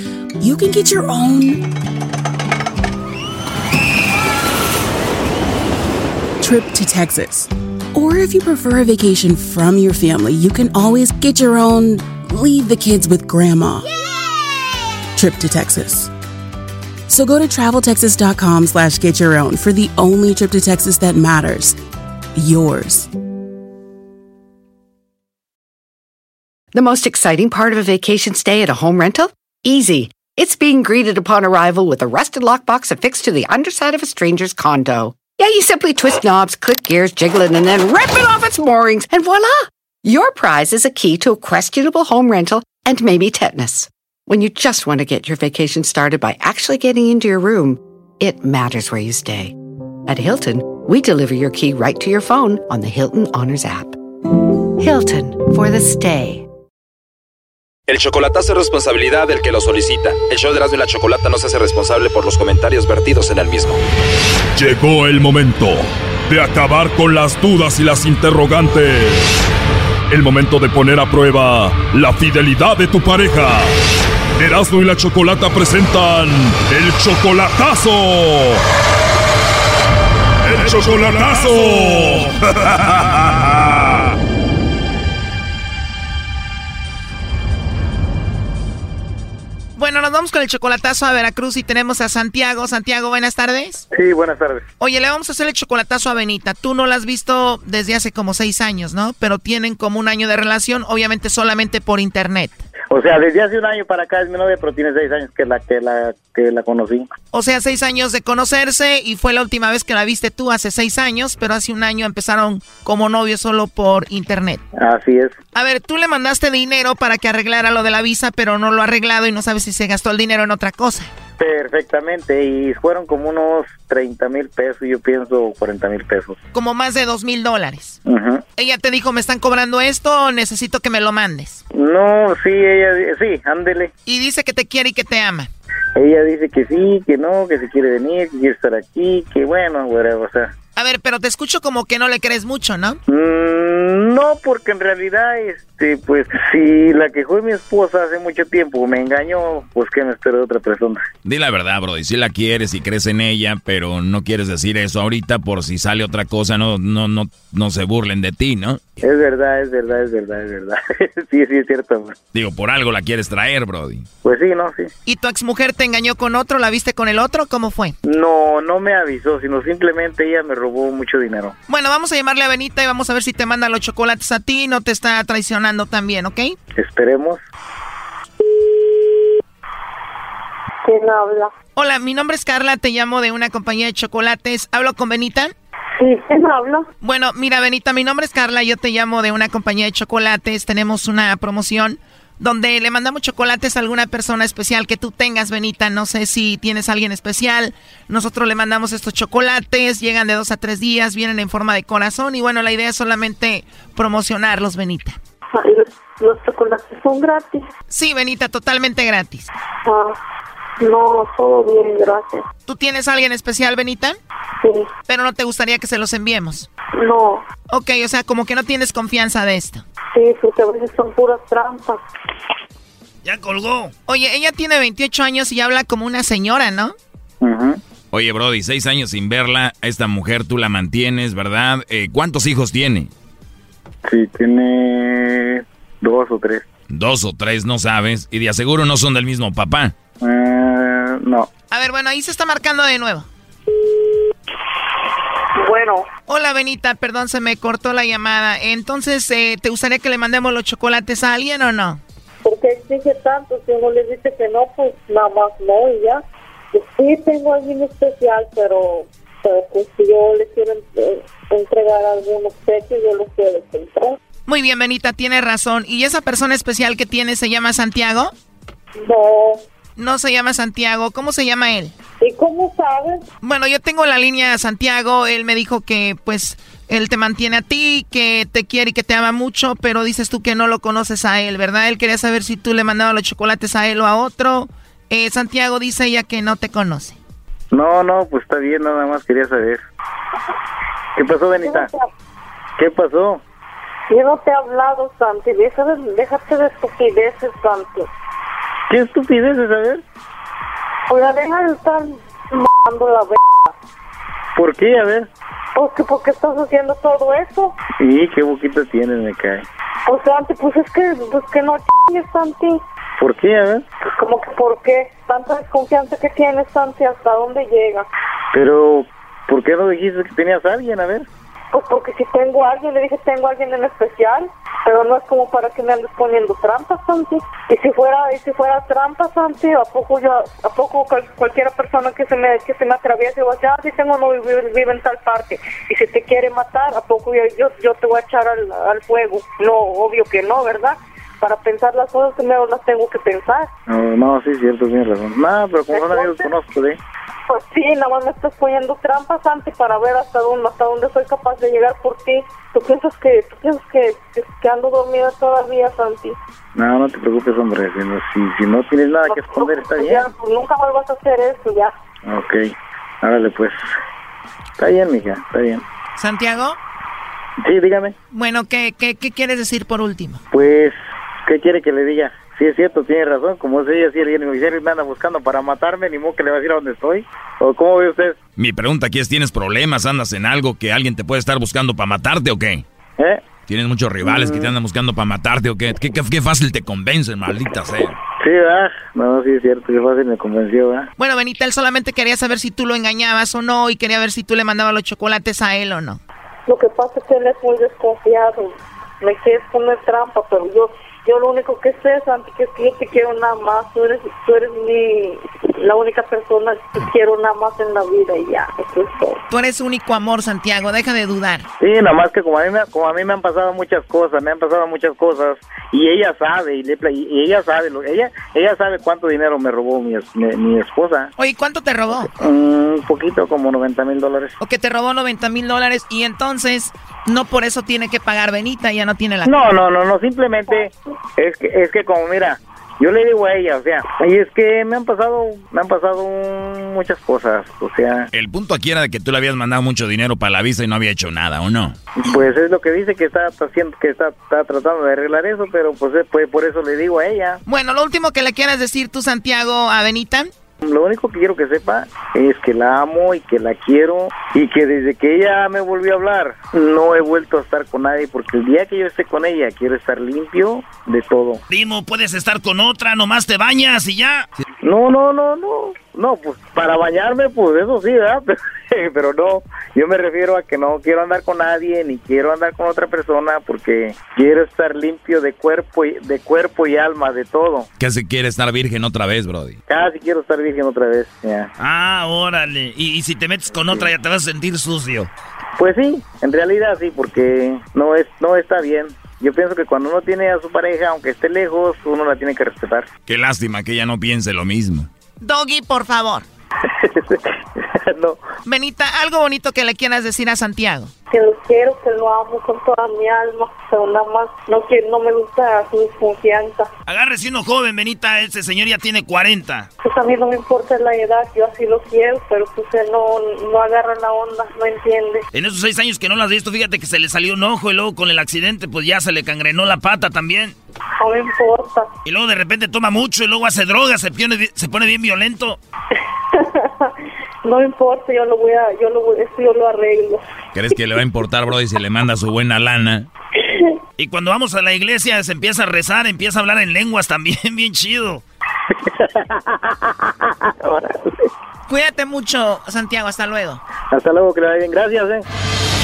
You can get your own trip to Texas. Or if you prefer a vacation from your family, you can always get your own leave the kids with grandma trip to Texas. So go to traveltexas.com slash get your own for the only trip to Texas that matters. Yours. The most exciting part of a vacation stay at a home rental? Easy. It's being greeted upon arrival with a rusted lockbox affixed to the underside of a stranger's condo. Yeah, you simply twist knobs, click gears, jiggle it, and then rip it off its moorings, and voila! Your prize is a key to a questionable home rental and maybe tetanus. When you just want to get your vacation started by actually getting into your room, it matters where you stay. At Hilton, we deliver your key right to your phone on the Hilton Honors app. Hilton for the stay. El chocolatazo es responsabilidad del que lo solicita. El show de Erasmo y la Chocolata no se hace responsable por los comentarios vertidos en el mismo. Llegó el momento de acabar con las dudas y las interrogantes. El momento de poner a prueba la fidelidad de tu pareja. Erasmo y la Chocolata presentan el chocolatazo. El chocolatazo. Bueno, nos vamos con el chocolatazo a Veracruz y tenemos a Santiago. Santiago, buenas tardes. Sí, buenas tardes. Oye, le vamos a hacer el chocolatazo a Benita. Tú no la has visto desde hace como seis años, ¿no? Pero tienen como un año de relación, obviamente solamente por internet. O sea, desde hace un año para acá es mi novia, pero tiene seis años que la que la que la conocí. O sea, seis años de conocerse y fue la última vez que la viste tú hace seis años, pero hace un año empezaron como novios solo por internet. Así es. A ver, tú le mandaste dinero para que arreglara lo de la visa, pero no lo ha arreglado y no sabes si se gastó el dinero en otra cosa. Perfectamente, y fueron como unos 30 mil pesos, yo pienso 40 mil pesos. Como más de dos mil dólares. Ujú. Ella te dijo, me están cobrando esto, necesito que me lo mandes. No, sí, ella, sí, ándele. Y dice que te quiere y que te ama. Ella dice que sí, que no, que se quiere venir, que quiere estar aquí, que bueno, whatever, o sea. A ver, pero te escucho como que no le crees mucho, ¿no? Mm, No, porque en realidad, este, pues, si la que fue mi esposa hace mucho tiempo me engañó, pues que me espero de otra persona. Di la verdad, bro. Y si la quieres y crees en ella, pero no quieres decir eso ahorita por si sale otra cosa, no, no, no, no se burlen de ti, ¿no? Es verdad, es verdad, es verdad, es verdad. sí, sí, es cierto. amor. Digo, por algo la quieres traer, Brody. Pues sí, no, sí. ¿Y tu exmujer te engañó con otro? ¿La viste con el otro? ¿Cómo fue? No, no me avisó, sino simplemente ella me robó mucho dinero. Bueno, vamos a llamarle a Benita y vamos a ver si te manda los chocolates a ti y no te está traicionando también, ¿ok? Esperemos. ¿Quién habla? Hola, mi nombre es Carla, te llamo de una compañía de chocolates. ¿Hablo con Benita? Sí, ¿quién habla? Bueno, mira, Benita, mi nombre es Carla, yo te llamo de una compañía de chocolates. Tenemos una promoción donde le mandamos chocolates a alguna persona especial que tú tengas, Benita. No sé si tienes a alguien especial. Nosotros le mandamos estos chocolates, llegan de dos a tres días, vienen en forma de corazón. Y bueno, la idea es solamente promocionarlos, Benita. Ay, Ah, los, los chocolates son gratis. Sí, Benita, totalmente gratis. Ah, no, todo bien, gracias. ¿Tú tienes a alguien especial, Benita? Sí, Pero no te gustaría que se los enviemos. no, Ok, o sea, como que no tienes confianza de esto. sí, porque a veces son puras trampas. Ya colgó. Oye, ella tiene 28 años y habla como una señora, ¿no? Ujú. Oye, Brody, seis años sin verla, a esta mujer tú la mantienes, ¿verdad? Eh, ¿Cuántos hijos tiene? Sí, tiene dos o tres. Dos o tres, no sabes. Y de aseguro no son del mismo papá. Eh, no. A ver, bueno, ahí se está marcando de nuevo. Bueno, Hola, Benita, perdón, se me cortó la llamada. Entonces, eh, ¿te gustaría que le mandemos los chocolates a alguien o no? ¿por qué exige tanto? Si uno le dice que no, pues nada más no y ya. Sí, tengo alguien especial, pero, pero pues, si yo le quiero eh, entregar algún obsequio, yo lo quiero comprar. Muy bien, Benita, tienes razón. ¿Y esa persona especial que tiene se llama Santiago? No. No se llama Santiago, ¿cómo se llama él? ¿Y cómo sabes? Bueno, yo tengo la línea a Santiago, él me dijo que pues él te mantiene a ti, que te quiere y que te ama mucho, pero dices tú que no lo conoces a él, ¿verdad? Él quería saber si tú le mandabas los chocolates a él o a otro. Eh, Santiago dice ella que no te conoce. No, no, pues está bien, nada más quería saber. ¿Qué pasó, Benita? ¿Qué pasó? Yo no te he hablado, Santi. Deja de- déjate de estupideces, Santi. ¿Qué estupideces, a ver? Oiga, deja de estar m***ando la verga. ¿Por qué? A ver. Porque, ¿por qué estás haciendo todo eso? Y qué boquita tienes, me cae. O sea, Santi, pues es que, pues que no chingues, Santi. ¿Por qué? A ver. Pues como que, ¿por qué? Tanta desconfianza que tienes, Santi, ¿hasta dónde llega? Pero, ¿por qué no dijiste que tenías a alguien? A ver. Pues porque si tengo a alguien, le dije tengo a alguien en especial, pero no es como para que me andes poniendo trampas, Santi. Y si fuera, y si fuera trampa, Santi, ¿a poco yo, a poco cual- cualquiera persona que se me, que se me atraviese, yo voy a decir, ah, si tengo novio, vive, vive en tal parte, y si te quiere matar, ¿a poco yo, yo, yo te voy a echar al, al fuego? No, obvio que no, ¿verdad? Para pensar las cosas primero las tengo que pensar. No, no, sí, es cierto, tienes razón. No, pero como son amigos, conozco, ¿eh? Pues sí, nada más me estás poniendo trampas, Santi, para ver hasta dónde, hasta dónde soy capaz de llegar por ti. ¿Tú piensas que, tú piensas que, que, que ando dormida todavía, Santi? No, no te preocupes, hombre. Si no, si, si no tienes nada que esconder, está Pues bien. ya, pues nunca vuelvas a hacer eso, ya. Ok. Árale, pues. Está bien, mija, está bien. Santiago, Sí, dígame. bueno, ¿qué, qué, qué quieres decir por último? Pues, ¿qué quiere que le diga? Sí, es cierto, tiene razón. Como es ella, si alguien me hiciera y me anda buscando para matarme, ni modo que le va a decir a dónde estoy. ¿O cómo ve usted? Mi pregunta aquí es, ¿tienes problemas? ¿Andas en algo que alguien te puede estar buscando para matarte o qué? ¿Eh? ¿Tienes muchos rivales que te andan buscando para matarte o qué? ¿Qué, qué? qué fácil te convencen, maldita sea. Sí, ¿verdad? No, sí, es cierto, qué fácil me convenció, ¿verdad? Bueno, Benita, él solamente quería saber si tú lo engañabas o no y quería ver si tú le mandabas los chocolates a él o no. Lo que pasa es que él es muy desconfiado. Me quieres poner trampa, pero yo yo lo único que sé, Santi, que es que yo te quiero nada más. Tú eres, tú eres mi, la única persona que quiero nada más en la vida y ya, eso es todo. Tú eres único amor, Santiago, deja de dudar. Sí, nada más que como a, mí, me- como a mí me han pasado muchas cosas, me han pasado muchas cosas y ella sabe, y, le pla- y- y ella sabe, lo, ella ella sabe cuánto dinero me robó mi, es- mi, mi esposa. Oye, ¿cuánto te robó? Un poquito, como 90 mil dólares. O que te robó 90 mil dólares y entonces no por eso tiene que pagar Benita, ya no tiene la... No, no, no, no, simplemente es que, es que como mira, yo le digo a ella, o sea, y es que me han pasado, me han pasado un- muchas cosas, o sea, El punto aquí era de que tú le habías mandado mucho dinero para la visa y no había hecho nada, ¿o no? pues es lo que dice que está haciendo, que está, está tratando de arreglar eso, pero pues, eh, pues por eso le digo a ella. Bueno, lo último que le quieras decir tú, Santiago, a Benita. Lo único que quiero que sepa es que la amo y que la quiero y que desde que ella me volvió a hablar no he vuelto a estar con nadie porque el día que yo esté con ella quiero estar limpio de todo. Primo, puedes estar con otra, nomás te bañas y ya. No, no, no, no, no, pues para bañarme pues eso sí, ¿verdad? Pero no, yo me refiero a que no quiero andar con nadie ni quiero andar con otra persona porque quiero estar limpio de cuerpo y, de cuerpo y alma, de todo. ¿Qué se quiere estar virgen otra vez, Brody? Casi quiero estar virgen otra vez. ya. Ah, órale. Y, y si te metes con otra ya te vas a sentir sucio. Pues sí, en realidad sí, porque no es no está bien. Yo pienso que cuando uno tiene a su pareja, aunque esté lejos, uno la tiene que respetar. Qué lástima que ella no piense lo mismo. Doggy, por favor. no, Benita, algo bonito que le quieras decir a Santiago. que lo quiero, que lo amo con toda mi alma, pero nada más no que no me gusta su desconfianza. Agárrese uno joven, Benita. Ese señor ya tiene 40. Pues a mí no me importa la edad, yo así lo quiero, pero pues él no, no agarra la onda, no entiende. En esos seis años que no las has visto, fíjate que se le salió un ojo y luego con el accidente pues ya se le cangrenó la pata también. No me importa. Y luego de repente toma mucho y luego hace drogas, se pone, bi- se pone bien violento. no me importa, yo lo voy a, yo lo voy, esto yo lo arreglo. ¿Crees que le va a importar, Brody, si le manda su buena lana? Y cuando vamos a la iglesia se empieza a rezar, empieza a hablar en lenguas también, bien chido. Cuídate mucho, Santiago, hasta luego. hasta luego, que le vaya bien. Gracias, eh.